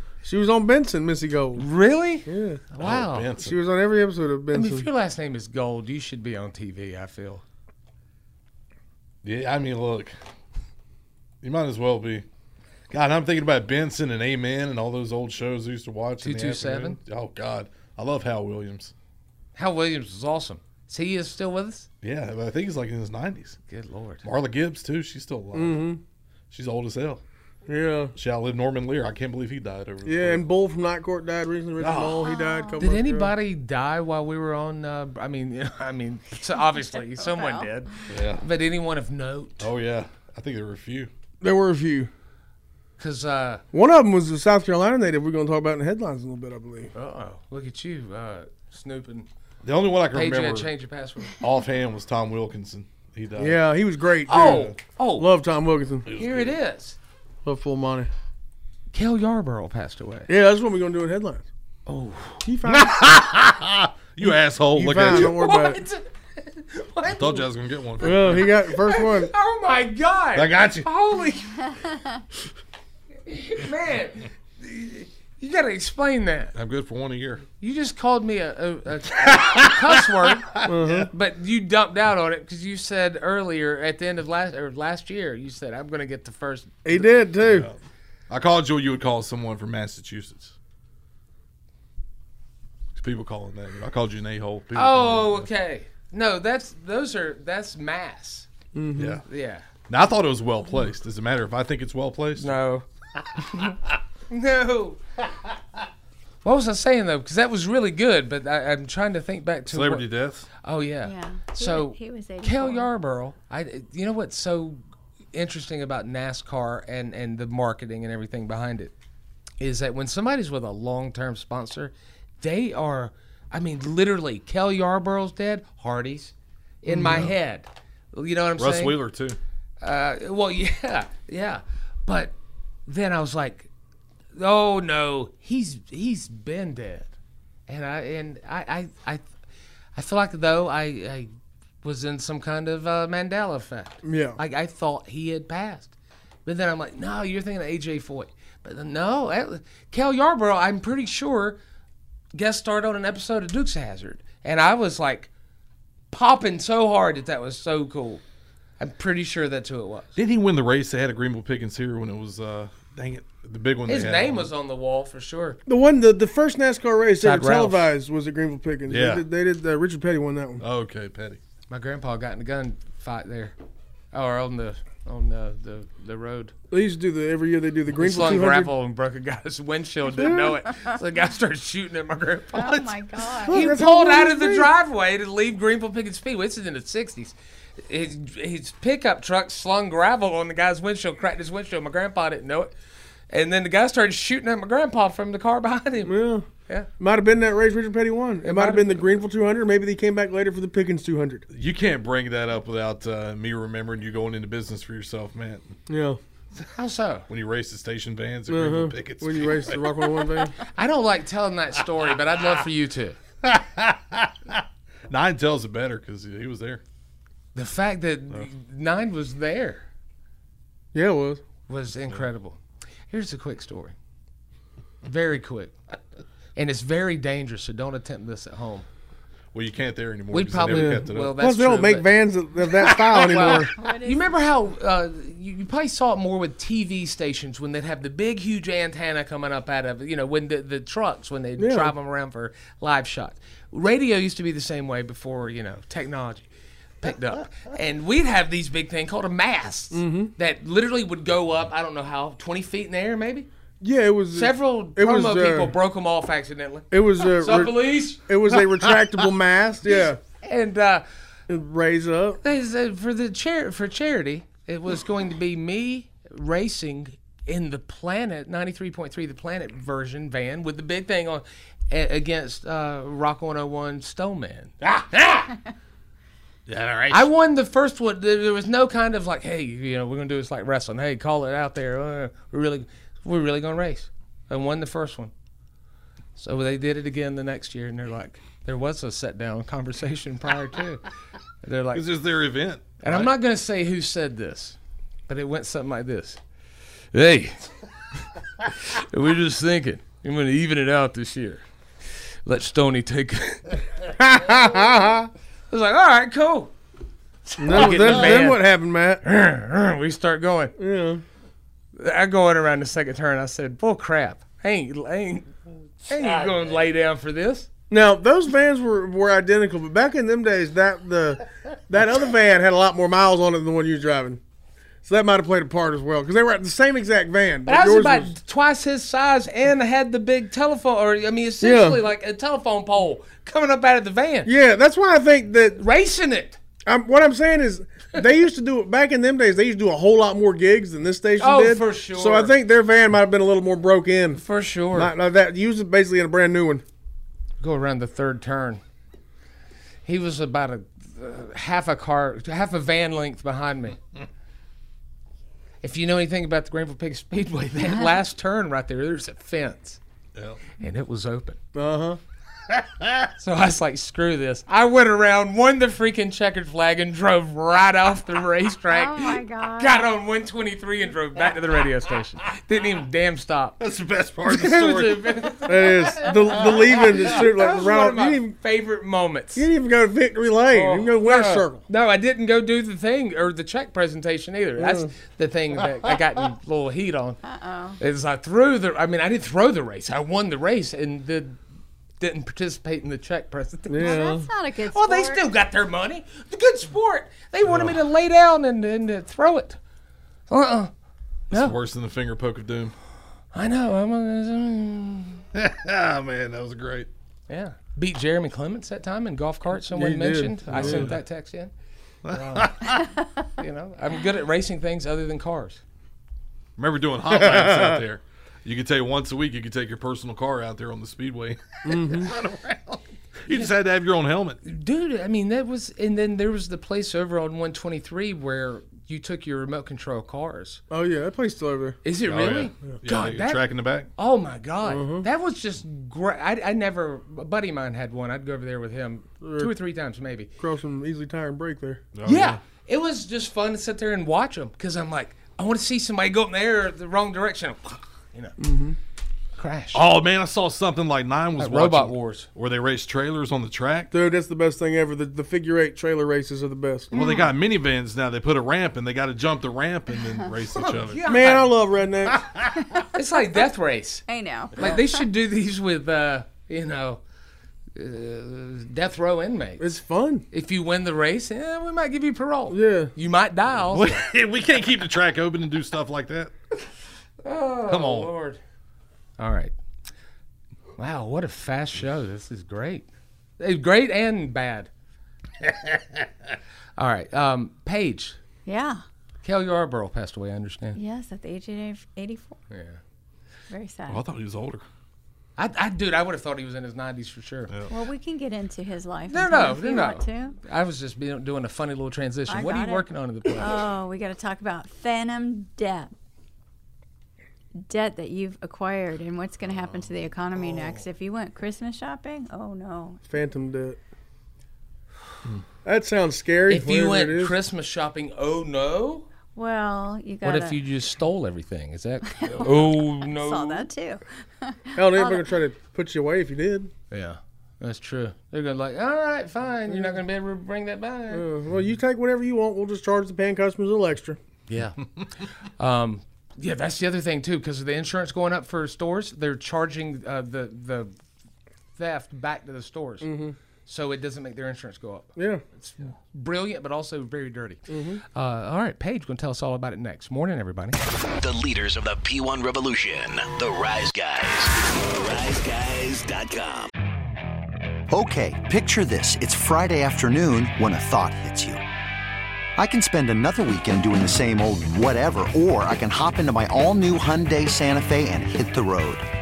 She was on Benson, Missy Gold. really? Oh, Yeah, Wow. she was on every episode of I mean, if Benson. your last name is Gold, you should be on TV. I feel. Yeah, I mean, look, you might as well be. God, I'm thinking about Benson and Amen and all those old shows I used to watch. in the 227? afternoon. Oh God, I love Hal Williams. Hal Williams was awesome. Is he is still with us? Yeah, but I think he's like in his 90s. Good lord. Marla Gibbs too. She's still alive. She's old as hell. yeah, She outlived Norman Lear. I can't believe he died over. yeah. And Bull from Night Court died recently. Richard Oh. Mole, he died. a couple Ah. Did months ago. anybody die while we were on? Uh, I mean, I mean, so obviously someone did, Yeah. but anyone of note? Oh yeah. I think there were a few. There were a few. Because uh One of them was a South Carolina native. We're going to talk about in the headlines in a little bit, I believe. oh, look at you, uh, snooping. The only one I can Page, you gotta remember change your password. offhand was Tom Wilkinson. He died. Yeah, he was great. Too. Oh, oh, love Tom Wilkinson. here it is. Love Full Monty. Kel Yarborough passed away. Yeah, that's what we're going to do in headlines. Oh, he found. You asshole. he Look found. at Don't you. worry about it. What? Told you I was gonna get one. Well, he got first one. Oh my god! I got you. Holy man! You got to explain that. I'm good for one a year. You just called me a, a, a cuss word, but you dumped out on it because you said earlier at the end of last or last year you said I'm going to get the first. He did too. I called you. what You would call someone from Massachusetts. 'Cause People call him that. I called you an a-hole. People call Oh, okay. No, that's those are that's mass. him Mm-hmm. that. Yeah. Yeah. Now I thought it was well placed. Does it matter if I think it's well placed? No. No. What was I saying though? Because that was really good, but I, I'm trying to think back to Celebrity what- deaths? Oh yeah. Yeah. He So wa- he was Cal 84. Yarborough. I you know what's so interesting about NASCAR and and the marketing and everything behind it is that when somebody's with a long-term sponsor, they are. I mean, literally, Cal Yarborough's dead. Hardy's in my Mhm. head. You know what I'm Russ saying? Wheeler too. Uh, well, yeah, yeah, but then I was like, oh no, he's he's been dead, and I and I I I, I feel like though I, I was in some kind of uh, Mandela effect. Yeah. like I thought he had passed, but then I'm like, no, you're thinking of AJ Foyt, but then, no, that- Cal Yarborough. I'm pretty sure guest starred on an episode of Dukes of Hazard, and I was like popping so hard that that was so cool. I'm pretty sure that's who it was. Didn't he win the race they had at Greenville Pickens here when it was uh dang it the big one? His they had name was on the wall for sure. The one, the, the first NASCAR race Todd ever Ralph. televised was at Greenville Pickens. Yeah. They did, they did uh, Richard Petty won that one. Okay, Petty. My grandpa got in a gun fight there, Oh, or on the on the the, the road. They used to do the, every year they do the He Greenville slung 200. gravel and broke a guy's windshield. Didn't know it, so the guy started shooting at my grandpa. Oh my god. He That's pulled how out it of the is. driveway to leave Greenville Pickens Speedway. This is in the '60s. His, his pickup truck slung gravel on the guy's windshield, cracked his windshield. My grandpa didn't know it, and then the guy started shooting at my grandpa from the car behind him. Yeah. Yeah. Might have been that race Richard Petty won. It, might might have been the Greenville 200. Maybe they came back later for the Pickens 200. You can't bring that up without uh, me remembering you going into business for yourself, man. Yeah. How so? When you raced the station vans at Uh-huh. Greenville Pickens. When you raced the Rock 101 van. I don't like telling that story, but I'd love for you to. Nine tells it better because he was there. The fact that Nine was there Yeah, it was. was incredible. Here's a quick story. Very quick. And it's very dangerous, so don't attempt this at home. Well, you can't there anymore. We 'cause they never probably- kept it up. well, that- Plus, they don't true, make but- vans of, of that style anymore. Uh, you remember how uh, you, you probably saw it more with TV stations when they'd have the big, huge antenna coming up out of you know when the, the trucks when they Yeah. would drive them around for live shots. Radio used to be the same way before you know technology picked up, and we'd have these big thing called a mast Mm-hmm. that literally would go up. I don't know how twenty feet in the air, maybe. yeah, it was. Several it promo was, uh, people broke them off accidentally. It was a, Sup, re- police? it was a retractable mast. Yeah. And uh, It raise up. They said for the char- for charity, it was going to be me racing in the Planet 93.3, the Planet version van with the big thing on a- against uh, Rock 101 Stoneman. Ah, yeah, all right. I won the first one. There there was no kind of like, hey, you know, we're gonna do this like wrestling. Hey, call it out there. Uh, we're really, we're really gonna race. I won the first one. So they did it again the next year, and they're like, there was a sit down conversation prior to. They're like, This is their event. and I'm not going to say who said this, but it went something like this. Hey, we're just thinking. I'm going to even it out this year. Let Stony take it. I was like, all right, cool. get in Then, then- the then van. what happened, Matt? We start going. Yeah. I going around the second turn. I said, bull crap. I ain't, I ain't, I ain't going to lay down for this. Now those vans were, were identical, but back in them days, that the that other van had a lot more miles on it than the one you were driving, so that might have played a part as well because they were the same exact van. I was yours about was- twice his size and had the big telephone, or I mean, essentially Yeah. like a telephone pole coming up out of the van, yeah, that's why I think that racing it. I'm, what I'm saying is they used to do it back in them days. They used to do a whole lot more gigs than this station Oh, did. for So I sure. think their van might have been a little more broke in. For sure. Not, not that used it basically in a brand new one. go around the third turn. He was about a uh, half a car, half a van length behind me. If you know anything about the Greenville Pig Speedway, that last turn right there, there's a fence, Yeah. and it was open. Uh huh. So I was like, screw this. I went around, won the freaking checkered flag, and drove right off the racetrack. Oh my god. Got on 123 and drove back to the radio station. Didn't even damn stop. That's the best part of the story. That is. The- the leaving the street, like, that was right one off- of my Oh, you favorite moments. You didn't even go to Victory Lane. you didn't go to West no, Circle. No, I didn't go do the thing or the check presentation either. That's the thing that I got in a little heat on. Uh Is I threw the. I mean, I didn't throw the race. I won the race and did, didn't participate in the check presentation. oh. That's not a good. Well, they sport. still got their money. The good sport. They wanted me to lay down and, and uh, throw it. Uh uh It's worse than the finger poke of doom. I know. I'm a, Ah, man, that was great. yeah. Beat Jeremy Clements that time in golf cart. Someone You did. mentioned. I You sent did. that text in. Uh, you know, I'm good at racing things other than cars. Remember doing hot laps out there. You could take once a week. You could take your personal car out there on the speedway. Mm-hmm. Run around. You just had to have your own helmet. dude i mean that was and then there was the place over on 123 where you took your remote control cars Oh yeah, that place still over there. is it Oh, really yeah. Yeah, god you that, track in the back. oh my god that was just great I, I never a buddy of mine had one i'd go over there with him two or three times maybe Cross some easily tire and brake there. Oh, yeah. it was just fun to sit there and watch them because i'm like i want to see somebody go in there the wrong direction you know crash Oh man, I saw something like nine was Like Robot watching Wars. where they race trailers on the track. Dude, that's the best thing ever. The, the figure eight trailer races are the best. Well, they got minivans now. They put a ramp and they got to jump the ramp and then race Oh, each other. Man, I love rednecks. it's like death race I know. like they should do these with uh you know uh, death row inmates It's fun. If you win the race, eh, we might give you parole. Yeah. You might die. Also. we can't keep the track open and do stuff like that. Oh, Come on. Lord. All right. Wow, what a fast show. This is great. Eh, Great and bad. All right. Um, Paige. Yeah. Kel Yarborough passed away, I understand. Yes, at the age of 84. Yeah. Very sad. Oh, I thought he was older. I, I dude, I would have thought he was in his 90s for sure. Well, we can get into his life. No, and time no, if no, you no. want to. I was just being, doing a funny little transition. I what are got you it. working on in the play? Oh, we got to talk about phantom debt. Debt that you've acquired and what's going to happen to the economy Oh. next. If you went Christmas shopping, oh no. Phantom debt. That sounds scary. if you whatever went it is. Christmas shopping, oh no. Well, you got What if you just stole everything? Is that oh no? saw that too? Hell, they're gonna try to put you away if you did. Yeah, that's true. They're gonna like, all right, fine. You're not gonna be able to bring that back. Uh, well, you take whatever you want. We'll just charge the paying customers a little extra. Yeah. um, yeah, that's the other thing too, because of the insurance going up for stores, they're charging uh, the the theft back to the stores, so it doesn't make their insurance go up. Yeah. Brilliant, but also very dirty. Uh, all right, Paige gonna tell us all about it next morning, everybody. The leaders of the P1 Revolution, the Rise Guys. RiseGuys.com. Okay, picture this. It's Friday afternoon when a thought hits you. I can spend another weekend doing the same old whatever, or I can hop into my all new Hyundai Santa Fe and hit the road.